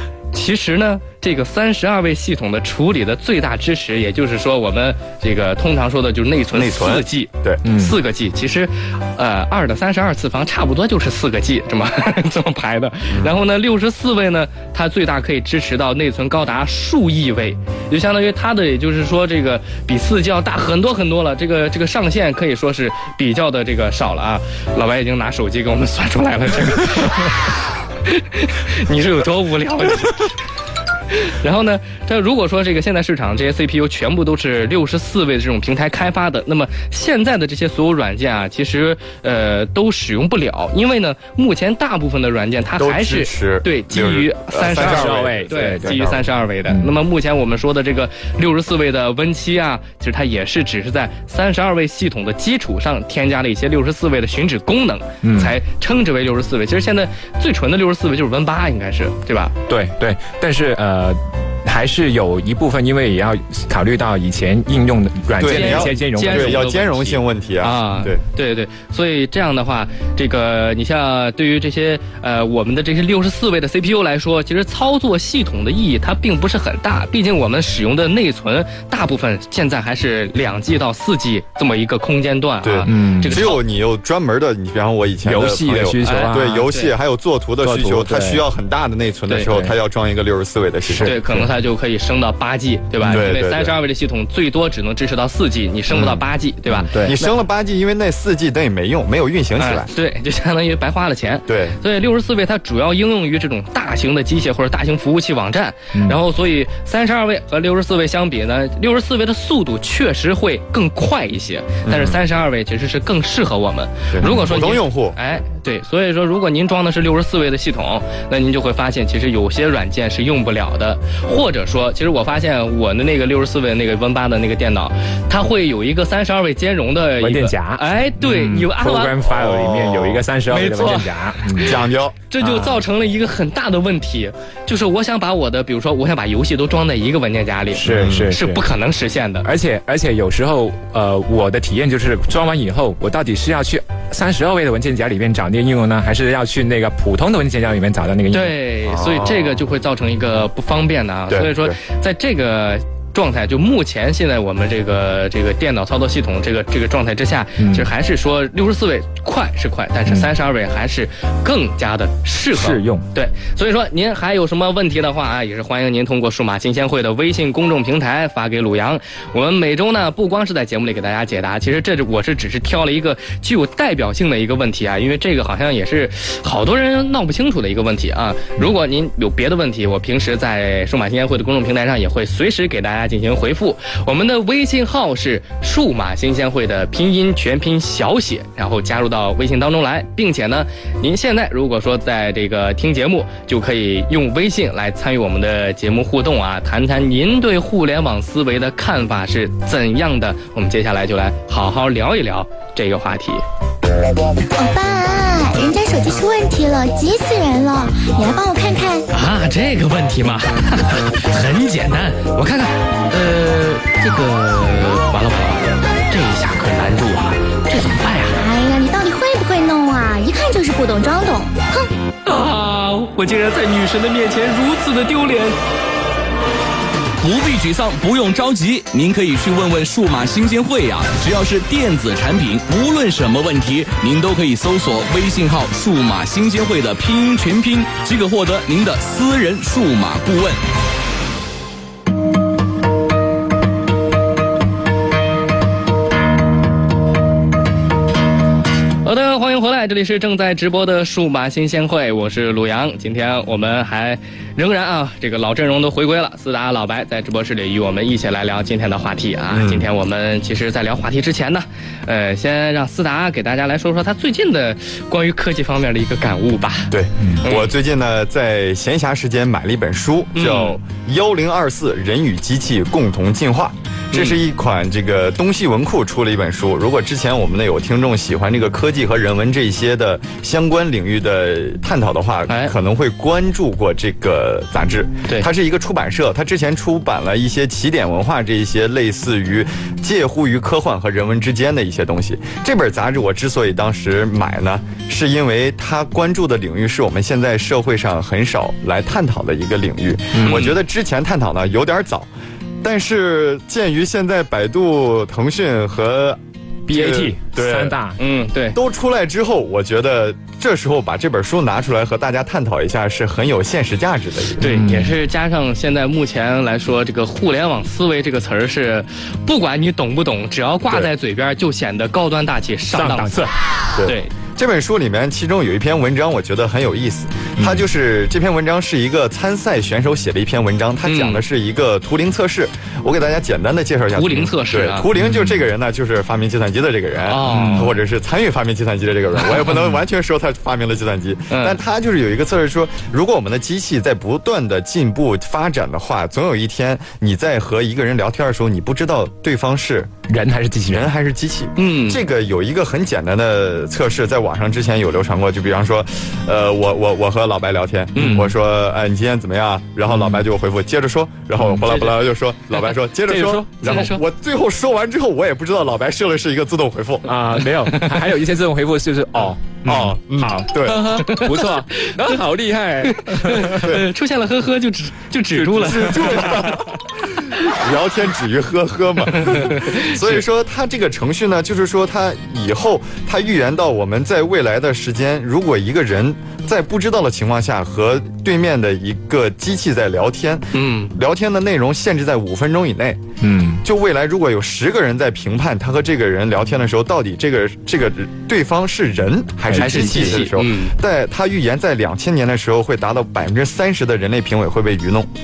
其实呢，这个三十二位系统的处理的最大支持，也就是说我们这个通常说的就是内存内存四 G，对嗯四个 G。其实，呃，二的三十二次方差不多就是四个 G 这么 这么排的。然后呢，六十四位呢，它最大可以支持到内存高达数亿位，就相当于它的也就是说这个比四 G 要大很多很多了。这个这个上限可以说是比较的这个少了啊。老白已经拿手机给我们算出来了这个。 你是有多无聊？你然后呢，它如果说这个现在市场这些 CPU 全部都是六十四位的这种平台开发的，那么现在的这些所有软件啊，其实呃都使用不了，因为呢，目前大部分的软件它都还是支持呃对基于三十32二位位。对对，嗯对基于三十二位的。那么目前我们说的这个六十四位的 Win 七啊，其实它也是只是在三十二位系统的基础上添加了一些六十四位的寻址功能，才称之为六十四位。其实现在最纯的六十四位就是 Win 八，应该是对吧？对对，但是呃。还是有一部分，因为也要考虑到以前应用的软件对的一些兼容兼容对，问要题。兼容性问题啊啊，，对，对对，所以这样的话，这个你像对于这些呃我们的这些六十四位的 CPU 来说，其实操作系统的意义它并不是很大，毕竟我们使用的内存大部分现在还是两 G 到四 G 这么一个空间段啊。对嗯这个只有你有专门的，你比方我以前游戏的的朋友需求啊，对游戏对还有作图的需作求，图对它需要很大的内存的时候，对对它要装一个六十四位的系统。对，可能它就可以升到八 G，对吧？对因对嗯为对三十二位的系统最多只能支持到四 G，你升不到八 G，、对吧？对你升了八 G，因为那四 G 等也没用，没有运行起来哎。对，就相当于白花了钱。对，所以六十四位它主要应用于这种大型的机械或者大型服务器网站，嗯然后所以三十二位和六十四位相比呢，六十四位的速度确实会更快一些，但是三十二位其实是更适合我们。对如果说嗯您普通用户哎，对，所以说如果您装的是六十四位的系统，那您就会发现其实有些软件是用不了的，或者说，其实我发现我的那个六十四位那个 Win 八的那个电脑，它会有一个三十二位兼容的一个文件夹哎，对，嗯你按完嗯 program file 里面有一个三十二位的文件夹，嗯讲究这就造成了一个很大的问题，就是我想把我的，比如说我想把游戏都装在一个文件夹里，嗯是是是不可能实现的。而且而且有时候，呃，我的体验就是装完以后，我到底是要去三十二位的文件夹里面找那个应用呢，还是要去那个普通的文件夹里面找到那个应用？对，所以这个就会造成一个不方便的啊。对所以说对，在这个。状态就目前现在我们这个这个电脑操作系统这个这个状态之下，嗯其实还是说六十四位快是快，但是三十二位还是更加的适合适用。对，所以说您还有什么问题的话啊，也是欢迎您通过数码新鲜会的微信公众平台发给鲁阳。我们每周呢，不光是在节目里给大家解答，其实这是我是只是挑了一个具有代表性的一个问题啊，因为这个好像也是好多人闹不清楚的一个问题啊。如果您有别的问题，我平时在数码新鲜会的公众平台上也会随时给大家进行回复。我们的微信号是数码新鲜会的拼音全拼小写，然后加入到微信当中来，并且呢，您现在如果说在这个听节目，就可以用微信来参与我们的节目互动啊，谈谈您对互联网思维的看法是怎样的。我们接下来就来好好聊一聊这个话题。老爸，人家手机出问题了，急死人了！你来帮我看看。啊，这个问题嘛， 很简单，我看看，呃，这个完了完了，这一下可难住我了，这怎么办呀？哎呀，你到底会不会弄啊？一看就是不懂装懂。哼，啊！我竟然在女神的面前如此的丢脸。不必沮丧，不用着急，您可以去问问数码新鲜会呀、只要是电子产品，无论什么问题，您都可以搜索微信号“数码新鲜会”的拼音全拼，即可获得您的私人数码顾问。好的，欢迎回来，这里是正在直播的数码新鲜会，我是鲁阳。今天我们还仍然啊，这个老阵容都回归了，斯达、老白在直播室里与我们一起来聊今天的话题啊。今天我们其实，在聊话题之前呢，呃，先让斯达给大家来说说他最近的关于科技方面的一个感悟吧。对，嗯我最近呢在闲嗯嗯暇时间买了一本书，叫《幺零二四人与机器共同进化》。这是一款这个东西文库出了一本书。如果之前我们呢有听众喜欢这个科技和人文这一些的相关领域的探讨的话，哎可能会关注过这个杂志。对它是一个出版社，它之前出版了一些起点文化这一些类似于介乎于科幻和人文之间的一些东西。这本杂志我之所以当时买呢，是因为它关注的领域是我们现在社会上很少来探讨的一个领域。嗯我觉得之前探讨呢有点早。但是鉴于现在百度、腾讯和 BAT 对三大，嗯，对，都出来之后，我觉得这时候把这本书拿出来和大家探讨一下是很有现实价值的一个。对，也是加上现在目前来说，这个“互联网思维”这个词儿是，不管你懂不懂，只要挂对在嘴边儿，就显得高端大气、上上档档次次。。对，这本书里面，其中有一篇文章，我觉得很有意思。嗯它就是这篇文章是一个参赛选手写的一篇文章，嗯它讲的是一个图灵测试。我给大家简单的介绍一下图灵测试啊对，图灵就是这个人呢，就是发明计算机的这个人，哦或者是参与发明计算机的这个人。我也 不能完全说他发明了计算机，嗯但他就是有一个测试说，如果我们的机器在不断的进步发展的话，总有一天你在和一个人聊天的时候，你不知道对方是人还是机器人人？还是机器？嗯这个有一个很简单的测试，在网上之前有流传过，就比方说，呃，我我我和老白聊天，嗯我说，哎，你今天怎么样？然后老白就回复，接着说，然后巴拉巴拉又说，老白说，接嗯着接着说说，接着然后说我最后说完之后，我也不知道老白设的是一个自动回复。啊，没有，还还有一些自动回复就是哦哦，嗯，对，不错，那好厉害，呃，出现了呵呵就止就止住了。 聊天止于呵呵嘛。所以说，它这个程序呢，就是说它以后它预言到我们在未来的时间，如果一个人在不知道的情况下和对面的一个机器在聊天，嗯，聊天的内容限制在五分钟以内。嗯。就未来如果有十个人在评判他和这个人聊天的时候，到底这个这个对方是人还还是是机机器器的时候，嗯在他预言在两千年的时候会达到百分之三十的人类评委会被愚弄。